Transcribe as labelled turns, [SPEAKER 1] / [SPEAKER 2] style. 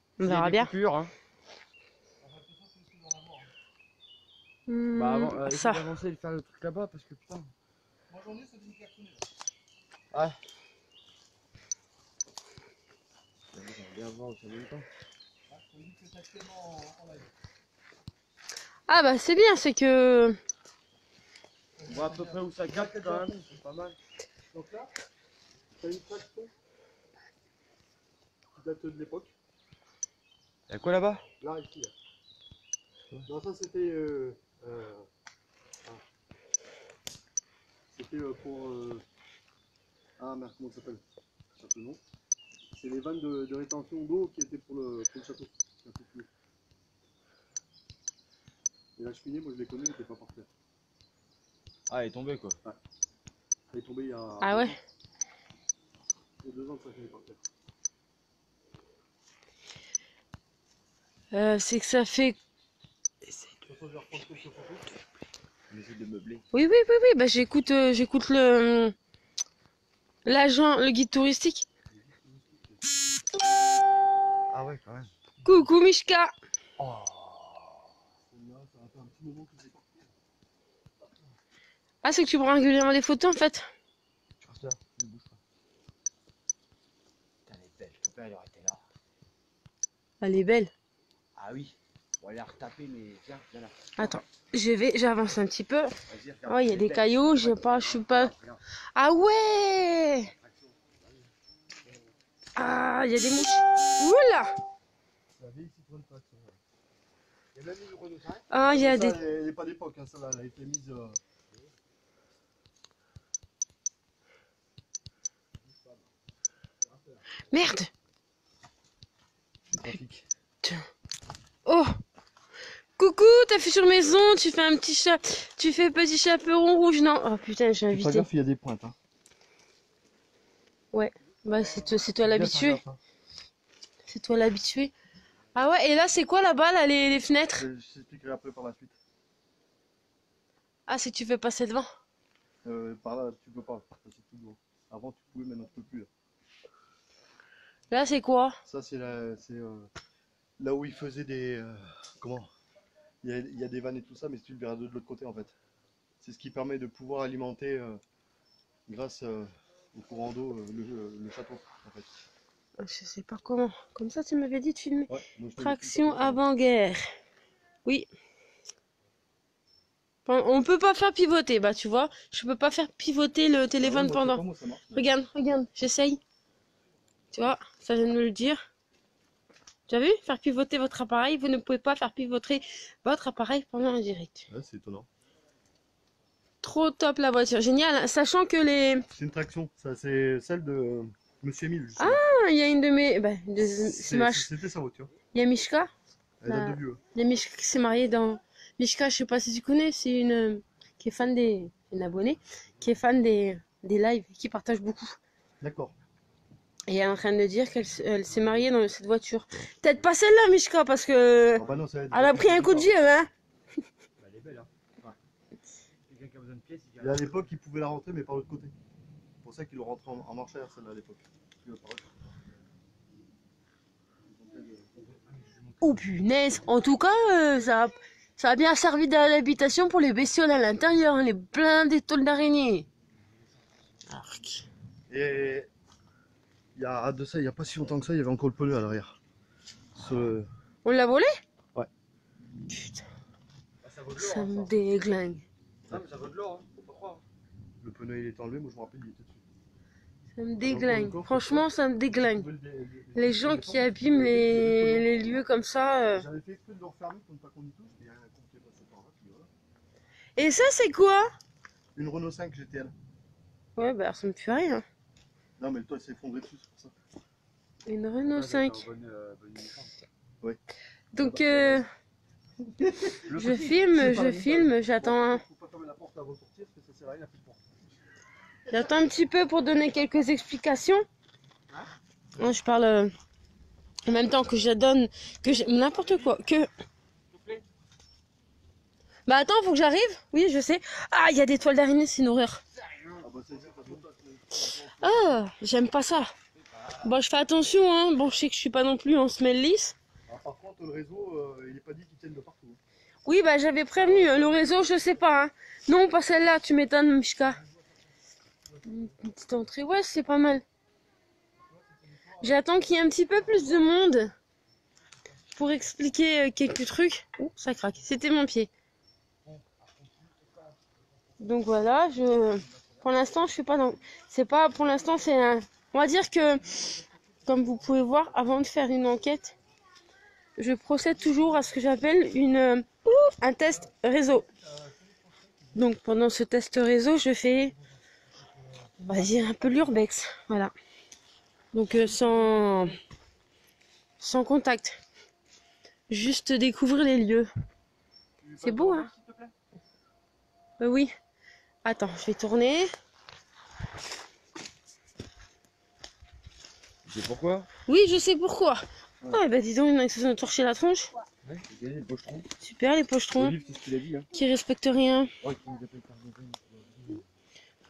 [SPEAKER 1] On verra bien.
[SPEAKER 2] Coupures, hein.
[SPEAKER 3] Avoir. hein.
[SPEAKER 1] Hmm,
[SPEAKER 2] Bah avant, euh,
[SPEAKER 1] ça.
[SPEAKER 2] d'avancer et de faire le truc là-bas parce que putain.
[SPEAKER 3] Moi, j'en ai, ça vient me klaxonner. là.
[SPEAKER 2] Ouais. J'aimerais bien voir où ça le temps.
[SPEAKER 3] Ah.
[SPEAKER 1] Ah bah c'est bien, c'est que...
[SPEAKER 2] On voit à peu près où ça capte quand même, c'est pas mal.
[SPEAKER 3] Donc là, t'as une qui date de l'époque.
[SPEAKER 2] Y'a quoi là-bas?
[SPEAKER 3] Là, ici, là. Non, ça c'était. Euh, euh, ah. C'était euh, pour. Euh, ah merde, comment ça s'appelle? Je cherche le nom. C'est les vannes de, de rétention d'eau qui étaient pour le, pour le château. Et la cheminée, moi je l'ai connue, elle était pas par terre.
[SPEAKER 2] Ah, elle est tombée quoi.
[SPEAKER 3] Elle est tombée il y a.
[SPEAKER 1] Ah ouais?
[SPEAKER 3] Il y a deux ans que ça est par terre.
[SPEAKER 1] Euh, c'est que ça fait... Oui, oui, oui, oui, bah j'écoute euh, j'écoute le... L'agent, le guide touristique.
[SPEAKER 2] Ah ouais, quand même.
[SPEAKER 1] Coucou Mishka
[SPEAKER 2] Oh.
[SPEAKER 1] Ah, c'est que tu prends régulièrement des photos en fait
[SPEAKER 2] Tu restes là, ne bouge pas. Putain, elle est belle. Ton père, il aurait été là.
[SPEAKER 1] Elle est belle.
[SPEAKER 2] Ah oui. On va aller la retaper, mais viens, viens là.
[SPEAKER 1] Attends, je vais, j'avance un petit peu.
[SPEAKER 2] Vas-y, regarde.
[SPEAKER 1] Oh, il y a des cailloux, je sais pas, je suis pas... Ah ouais Ah, il y a des mouches. Oula
[SPEAKER 3] La vieille Citroën traction. ouais. Il y a même une Renault 5.
[SPEAKER 1] Ah, il y a
[SPEAKER 3] Ça,
[SPEAKER 1] des...
[SPEAKER 3] Elle elle est pas d'époque, hein, ça là, elle a été mise. euh,
[SPEAKER 1] Merde. Oh Coucou, t'as fait sur maison, tu fais un petit chat... Tu fais petit chaperon rouge, non Oh putain, j'ai
[SPEAKER 3] Fais pas
[SPEAKER 1] invité.
[SPEAKER 3] gaffe, il y a des pointes. Hein.
[SPEAKER 1] Bah, c'est toi, c'est toi l'habitué.
[SPEAKER 3] Hein.
[SPEAKER 1] C'est toi l'habitué. Ah ouais, et là, c'est quoi là-bas, là, les, les fenêtres?
[SPEAKER 3] Je je t'expliquerai après par la suite.
[SPEAKER 1] Ah, c'est que tu fais passer devant?
[SPEAKER 3] Euh, par là, tu peux pas passer tout devant. Avant, tu pouvais, maintenant, tu peux plus. Là,
[SPEAKER 1] Là, c'est quoi?
[SPEAKER 3] Ça, c'est la- c'est, euh, là où ils faisaient des. euh, comment? Il y, a, il y a des vannes et tout ça, mais tu le verras de l'autre côté en fait. C'est ce qui permet de pouvoir alimenter, euh, grâce euh, au courant d'eau, le, le château en fait.
[SPEAKER 1] Je sais pas comment. Comme ça, tu m'avais dit de filmer.
[SPEAKER 3] Ouais, moi,
[SPEAKER 1] Traction avant-guerre. Oui. On peut pas faire pivoter, bah tu vois. Je peux pas faire pivoter le
[SPEAKER 3] Ah ouais,
[SPEAKER 1] téléphone
[SPEAKER 3] sais
[SPEAKER 1] pendant.
[SPEAKER 3] moi,
[SPEAKER 1] Regarde, regarde, j'essaye. Tu vois, ça vient de me le dire. Tu as vu? Faire pivoter votre appareil, vous ne pouvez pas faire pivoter votre appareil pendant un direct.
[SPEAKER 3] Ouais, c'est étonnant.
[SPEAKER 1] Trop top la voiture, génial. Sachant que les.
[SPEAKER 3] C'est une traction, ça c'est celle de Monsieur Emile. justement.
[SPEAKER 1] Ah, il y a une de mes. Bah, de-
[SPEAKER 3] C'était sa voiture.
[SPEAKER 1] Il y a Mishka?
[SPEAKER 3] Elle
[SPEAKER 1] Bah,
[SPEAKER 3] date de vieux.
[SPEAKER 1] Il y a Mishka qui s'est marié dans. Mishka, je sais pas si tu connais, c'est une. euh, qui est fan des. Une abonnée, qui est fan des, des lives, qui partage beaucoup.
[SPEAKER 3] D'accord.
[SPEAKER 1] Et elle est en train de dire qu'elle s'est mariée dans cette voiture. Peut-être pas celle-là, Mishka, parce que.
[SPEAKER 3] Ah bah non, c'est
[SPEAKER 1] Elle a pris un coup de vieux, hein
[SPEAKER 2] Bah, elle est belle, hein. Ouais. Quelqu'un qui a besoin de pièces, il
[SPEAKER 3] Et à l'époque, ils pouvaient la rentrer, mais par l'autre côté. C'est pour ça qu'ils l'ont rentrée en, en marche arrière, celle-là, à l'époque.
[SPEAKER 1] Oh punaise En tout cas, euh, ça, a, ça a bien servi d'habitation pour les bestioles à l'intérieur, hein, les plein d'étoiles d'araignée. Arc.
[SPEAKER 3] Et il y a de ça, il y a pas si longtemps que ça, il y avait encore le pneu à l'arrière. Ce-
[SPEAKER 1] On l'a volé?
[SPEAKER 2] Ah,
[SPEAKER 1] Putain,
[SPEAKER 2] ça vaut de
[SPEAKER 1] ça me
[SPEAKER 2] hein,
[SPEAKER 1] déglingue.
[SPEAKER 2] ça. Non, mais ça vaut de l'or, hein. Faut pas croire.
[SPEAKER 3] Le pneu il est enlevé, moi je me rappelle, il était dessus.
[SPEAKER 1] Ça me déglingue. Franchement, ça me déglingue. Les
[SPEAKER 3] le
[SPEAKER 1] gens qui abîment les, les lieux comme ça. euh.
[SPEAKER 3] J'avais fait exprès de le refermer pour ne pas qu'on y touche, mais il y a un con qui est passé par là, puis voilà.
[SPEAKER 1] Et ça, c'est quoi?
[SPEAKER 3] Une Renault 5 GTL.
[SPEAKER 1] Ouais, bah, ça me fait rien.
[SPEAKER 3] Non, mais le toit s'est effondré dessus, c'est pour ça.
[SPEAKER 1] Une Renault 5.
[SPEAKER 2] Bonne, euh, uniforme.
[SPEAKER 1] Donc, euh, je filme, je filme, j'attends. J'attends un petit peu pour donner quelques explications. Moi, je parle euh, en même temps que je donne que je- n'importe quoi. Que bah attends, faut que j'arrive. Oui, je sais. Ah, il y a des toiles d'araignée, c'est une horreur.
[SPEAKER 3] Ah
[SPEAKER 1] j'aime pas ça. Bon, je fais attention, hein. Bon, je sais que je suis pas non plus en semelle lisse.
[SPEAKER 3] Alors, par contre, le réseau, euh, il est pas dit qu'il tienne de partout.
[SPEAKER 1] Oui, bah j'avais prévenu. Le réseau, je sais pas. Hein. Non, pas celle-là, tu m'étonnes, Mishka. Une petite entrée, ouais, c'est pas mal. J'attends qu'il y ait un petit peu plus de monde pour expliquer euh, quelques trucs. Oh, ça craque. C'était mon pied. Donc voilà, je. Pour l'instant, je suis pas dans. C'est pas. Pour l'instant, c'est un. On va dire que, comme vous pouvez voir, avant de faire une enquête, je procède toujours à ce que j'appelle une euh, un test réseau. Donc pendant ce test réseau, je fais on va dire un peu l'urbex, voilà. Donc euh, sans sans contact. Juste découvrir les lieux. C'est beau hein? Euh, Oui. Attends, je vais tourner.
[SPEAKER 2] Tu sais pourquoi
[SPEAKER 1] Oui, je sais pourquoi. Ah bah dis donc, il y en a qui se sont torchés la tronche.
[SPEAKER 2] Ouais, les pochetrons.
[SPEAKER 1] Super les pochetrons
[SPEAKER 2] Olive, c'est ce qu'il a dit, hein.
[SPEAKER 1] qui respectent rien.
[SPEAKER 2] Oh.